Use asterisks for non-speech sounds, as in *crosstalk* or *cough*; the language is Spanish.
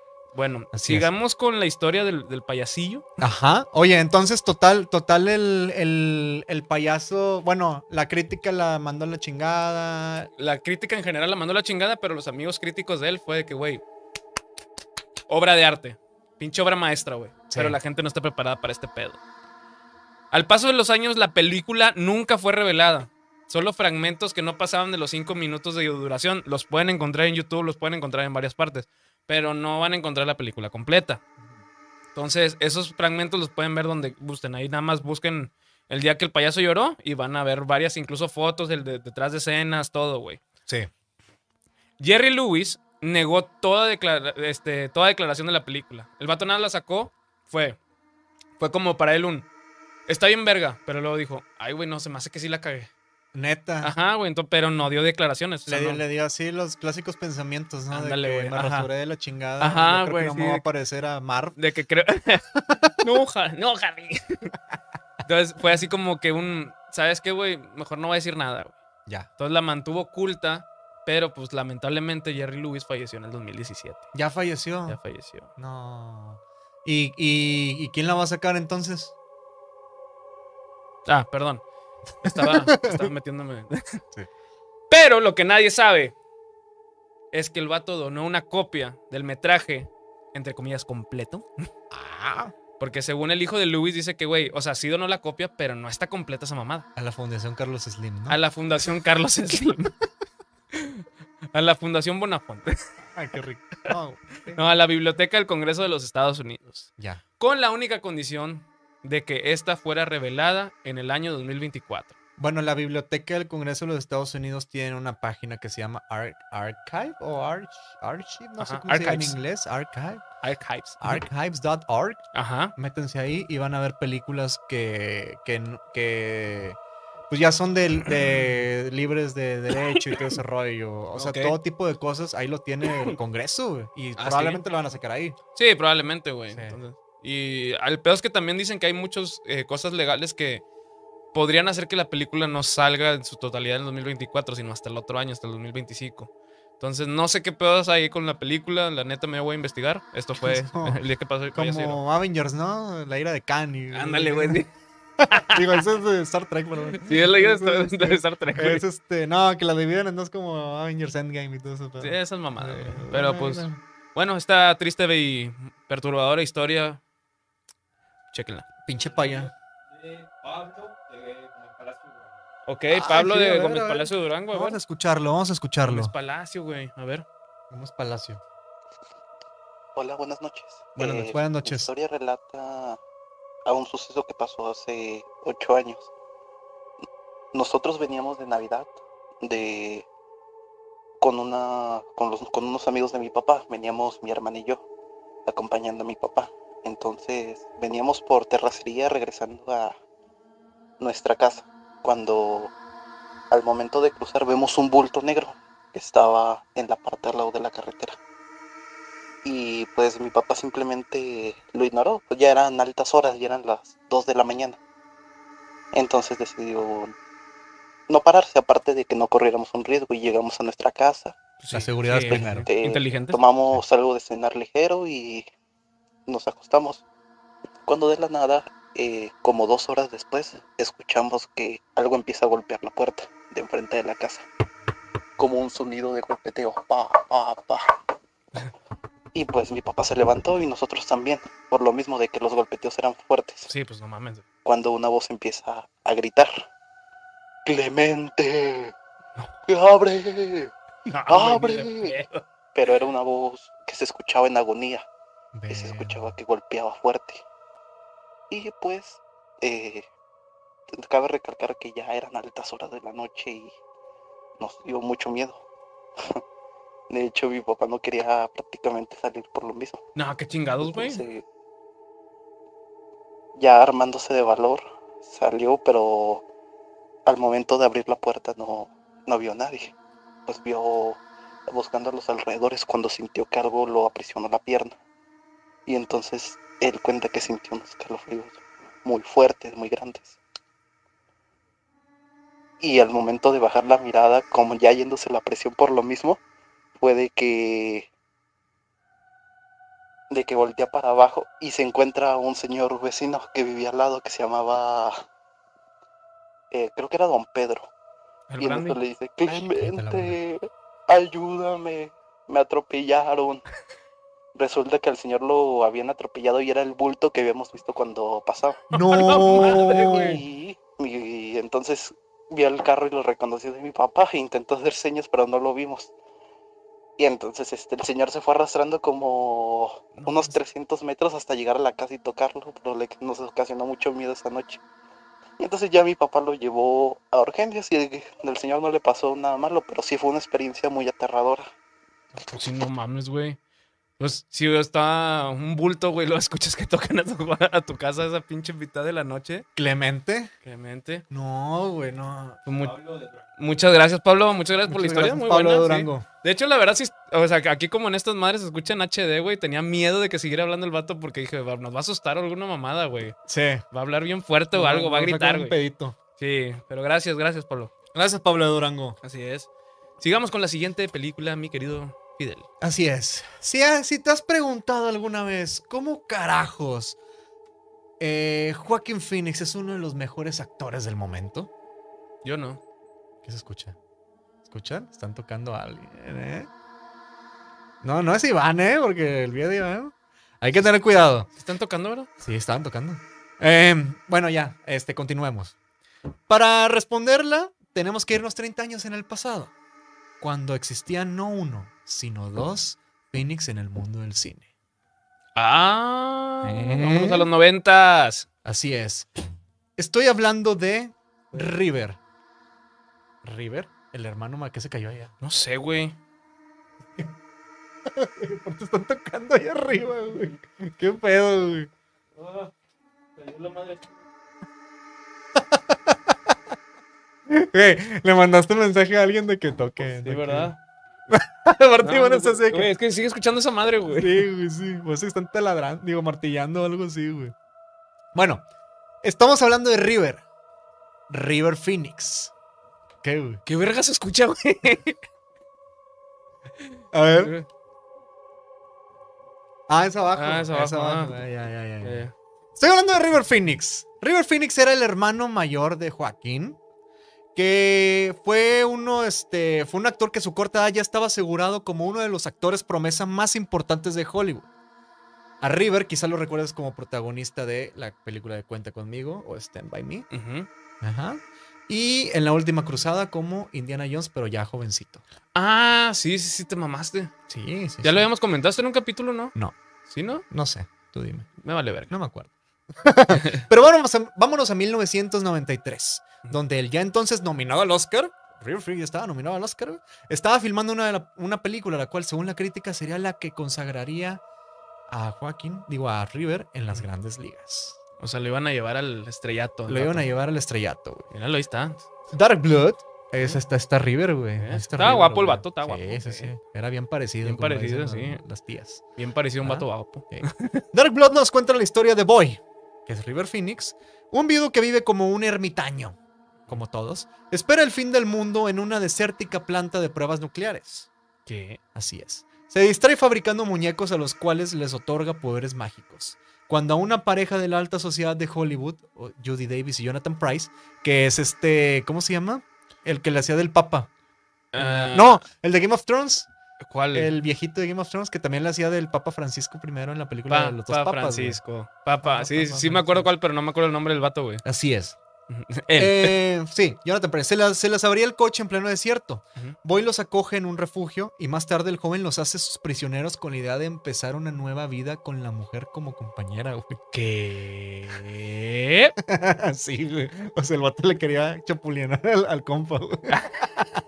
Bueno, Así es. sigamos con la historia del, del payasillo. Ajá. Oye, entonces, total, total, el, el, el payaso. Bueno, la crítica la mandó a la chingada. La crítica en general la mandó a la chingada, pero los amigos críticos de él fue de que, güey, obra de arte. Pinche obra maestra, güey. Sí. Pero la gente no está preparada para este pedo. Al paso de los años, la película nunca fue revelada. Solo fragmentos que no pasaban de los 5 minutos de duración. Los pueden encontrar en YouTube, los pueden encontrar en varias partes. Pero no van a encontrar la película completa. Entonces, esos fragmentos los pueden ver donde gusten. Ahí nada más busquen El día que el payaso lloró y van a ver varias, incluso fotos del de- detrás de escenas, todo, güey. Sí. Jerry Lewis negó toda, declara- este, toda declaración de la película. El vato nada la sacó, fue. Fue como para él un. Está bien verga, pero luego dijo, ay, güey, no, se me hace que sí la cagué. Neta. Ajá, güey, entonces, pero no dio declaraciones. o sea, Ah. Le, dio- no. le dio así los clásicos pensamientos, ¿no? Ándale, de que güey, me ajá. rasuré de la chingada. Ajá, yo creo güey, Que no sí, me va de a que- parecer a Marv. De que *laughs* creo. *laughs* no, ja- no, Harry. *laughs* Entonces fue así como que un. ¿Sabes qué, güey? Mejor no voy a decir nada, güey. Ya. Entonces la mantuvo oculta, pero pues lamentablemente Jerry Lewis falleció en el 2017. Ya falleció. Ya falleció. No. ¿Y, y, y quién la va a sacar entonces? Ah, perdón. Estaba, estaba metiéndome. Pero lo que nadie sabe es que el vato donó una copia del metraje, entre comillas, completo. Porque según el hijo de Lewis dice que, güey, o sea, sí donó la copia, pero no está completa esa mamada. A la Fundación Carlos Slim, ¿no? A la Fundación Carlos Slim. a la Fundación Bonafonte. Ay, qué rico. No, No, a la Biblioteca del Congreso de los Estados Unidos. ya. Con la única condición de que esta fuera revelada en el año 2024. Bueno, la Biblioteca del Congreso de los Estados Unidos tiene una página que se llama Ar- Archive o Arch Archive, no sé Ajá, cómo se llama en Archives. inglés. Archive. Archives. Archives.org. Ajá. métanse ahí y van a ver películas que, que, n- que, pues ya son *clears throat* del- de, libres de derecho y todo ese rollo. O sea, Ok. todo tipo de cosas, ahí lo tiene el Congreso güey, y Ah, ¿sí? probablemente lo van a sacar ahí. Sí, probablemente, güey. Sí. Entonces, Y al peor es que también dicen que hay muchas cosas legales que podrían hacer que la película no salga en su totalidad en el 2024, sino hasta el otro año, hasta el 2025. Entonces, no sé qué pedos hay con la película. La neta, me voy a investigar. Esto *laughs* fue No. el día que pasó el payaso lloró. Como Avengers, ¿no? La ira de Khan. y- Ándale, güey. Sí, *laughs* Digo, eso es de Star Trek, perdón. *laughs* Sí, es la idea Eso de es, Star- de Star Trek, güey. Es este, no, que la dividen en dos como Avengers Endgame y todo eso. pero- Sí, esas mamadas, güey. Eh, Pero bueno. pues, bueno, esta triste y perturbadora historia, chéquenla. Pinche paya. Ok, Ah, Pablo sí, a de ver, Gómez a ver. Palacio de Durango, a Vamos a ver. escucharlo, vamos a escucharlo. Gómez Palacio, güey. A ver. Vamos Palacio. Hola, buenas noches. Buenas noches. Eh, Buenas mi noches. historia relata a un suceso que pasó hace ocho años. Nosotros veníamos de Navidad de con una con, los- con unos amigos de mi papá. Veníamos mi hermana y yo acompañando a mi papá. Entonces veníamos por terracería regresando a nuestra casa cuando al momento de cruzar vemos un bulto negro que estaba en la parte al lado de la carretera y pues mi papá simplemente lo ignoró. Pues ya eran altas horas, ya eran las 2 de la mañana. Entonces decidió no pararse, aparte de que no corriéramos un riesgo y llegamos a nuestra casa. La seguridad es primero. Eh, Inteligente. Tomamos algo de cenar ligero y nos acostamos. Cuando de la nada, eh, como dos horas después, escuchamos que algo empieza a golpear la puerta de enfrente de la casa. Como un sonido de golpeteo. Pa, pa, pa. Y pues mi papá se levantó y nosotros también, por lo mismo de que los golpeteos eran fuertes Sí, pues no mames. güey. cuando una voz empieza a gritar. Clemente, abre. No, ¡Abre! güey, ni de pedo. Pero era una voz que se escuchaba en agonía, que se Verga. *laughs* escuchaba que golpeaba fuerte. Y pues, eh, cabe recalcar que ya eran altas horas de la noche y nos dio mucho miedo. *laughs* De hecho, mi papá no quería prácticamente salir por lo mismo. No, qué chingados, güey. Entonces, ya armándose de valor, salió, pero al momento de abrir la puerta no, no vio a nadie. Pues vio buscando a los alrededores cuando sintió que algo lo aprisionó la pierna. Y entonces él cuenta que sintió unos escalofríos muy fuertes, muy grandes. Y al momento de bajar la mirada, como ya yéndose la presión por lo mismo, puede que de que voltea para abajo y se encuentra un señor vecino que vivía al lado que se llamaba eh, creo que era don Pedro El y en eso Brandy. le dice Clemente ayúdame me atropellaron resulta que al señor lo habían atropellado y era el bulto que habíamos visto cuando pasaba *laughs* No. y, y entonces vio el carro y lo reconoció de mi papá e intentó hacer señas, pero no lo vimos. Y entonces este, el señor se fue arrastrando como No, unos pues. 300 metros hasta llegar a la casa y tocarlo, pero le, nos ocasionó mucho miedo esa noche. Entonces ya mi papá lo llevó a urgencias y el, del señor no le pasó nada malo, pero sí fue una experiencia muy aterradora. Pues sí, no mames, güey. Pues si está un bulto, güey, lo escuchas que tocan a tu, a tu casa a esa pinche mitad de la noche. ¿Clemente? Clemente. No, güey, no. Pues mu- muchas gracias, Pablo. Muchas gracias Pues por la Muchas historia. gracias, Muy Pablo buena, sí. Durango. De hecho, la verdad, sí, o sea, aquí como en estas madres se escucha en HD, güey. Tenía miedo de que siguiera hablando el vato porque dije, "Va- nos va a asustar alguna mamada, güey. Sí. Va a hablar bien fuerte o algo, va a Nos saca gritar, un güey. pedito. Sí, pero gracias, gracias, Pablo. Gracias, Pablo Durango. Así es. Sigamos con la siguiente película, mi querido Fidel. Así es. Si, ha- si te has preguntado alguna vez, ¿cómo carajos eh, Joaquín Phoenix es uno de los mejores actores del momento? Yo no. ¿Qué se escucha? ¿Escuchan? Están tocando a alguien, ¿eh? No, no es Iván, ¿eh? Porque el video de Iván. Hay que tener cuidado. ¿Se están tocando ahora? Sí, estaban tocando. Em, bueno, ya, este, continuemos. Para responderla, tenemos que irnos 30 años en el pasado, cuando existían no uno, sino dos Phoenix en el mundo del cine. Ah, ¿Eh? vámonos a los noventas. Así es. Estoy hablando de River. River, el hermano ma- que se cayó allá. No sé, güey. ¿Por qué están tocando allá arriba, güey? ¿Qué pedo, güey? Ah, *laughs* Güey, le mandaste un mensaje a alguien de que toque. Sí, *laughs* ¿verdad? Aparte, No, bueno, no, se hace de güey, que- es que sigue escuchando esa madre, güey. Sí, güey, sí. O sea, están taladrando, digo, martillando o algo así, güey. Bueno, estamos hablando de River. River Phoenix. ¿Qué, güey? ¿Qué verga se escucha, güey? A Eh, ver. Ah, es abajo. Ah, es abajo, ah. Ah, ya, ya, ya, ya. Eh, Estoy hablando de River Phoenix. River Phoenix era el hermano mayor de Joaquín, que fue uno, este, fue un actor que a su corta edad ya estaba asegurado como uno de los actores promesa más importantes de Hollywood. A River quizá lo recuerdes como protagonista de la película de Cuenta conmigo o Stand by Me. ujú. Ajá. Y en la última cruzada como Indiana Jones, pero ya jovencito. Ah, sí, sí, sí, te mamaste. Sí, sí. Ya sí. lo habíamos comentado esto en un capítulo, ¿no? No. ¿Sí, no? No sé, tú dime. Me vale verga. No me acuerdo. *laughs* Pero vámonos a, vámonos a 1993, donde el ya entonces nominado al Oscar, River Phoenix estaba nominado al Oscar, estaba filmando una, de la- una película, la cual según la crítica sería la que consagraría a Joaquín, digo a River, en las grandes ligas. O sea, lo iban a llevar al estrellato. Lo iban a llevar al estrellato, güey. Míralo, ahí está. Dark Blood. Es, está, está River, güey. Eh, Ahí está estaba guapo el güey. vato, estaba Sí, guapo, sí, sí. eh. Era bien parecido. Bien como parecido, dicen sí. Las tías. Bien parecido a un Ah. vato guapo. Dark Blood nos cuenta la historia de Boy, que es River Phoenix, un viudo que vive como un ermitaño, como todos. Espera el fin del mundo en una desértica planta de pruebas nucleares. ¿Qué? Así es. Se distrae fabricando muñecos a los cuales les otorga poderes mágicos. Cuando a una pareja de la alta sociedad de Hollywood, o- Judy Davis y Jonathan Price, que es este, ¿cómo se llama? El que le hacía del Papa. Ah, Mm. No, el de Game of Thrones, ¿Cuál? el viejito de Game of Thrones, que también le hacía del Papa Francisco primero en la película Pa, de los dos pa papas. güey. Francisco. Papa, Papa, sí, Papa sí me acuerdo Francisco. cuál, pero no me acuerdo el nombre del vato, güey. Así es. *laughs* Él. Eh, sí, Jonathan Pérez. Se las, se las abría el coche en pleno desierto. Ujú. Boy los acoge en un refugio y más tarde el joven los hace sus prisioneros con la idea de empezar una nueva vida con la mujer como compañera, güey. *laughs* ¿Qué? sí, güey. O sea, el vato le quería chapulinar al, al compa, güey.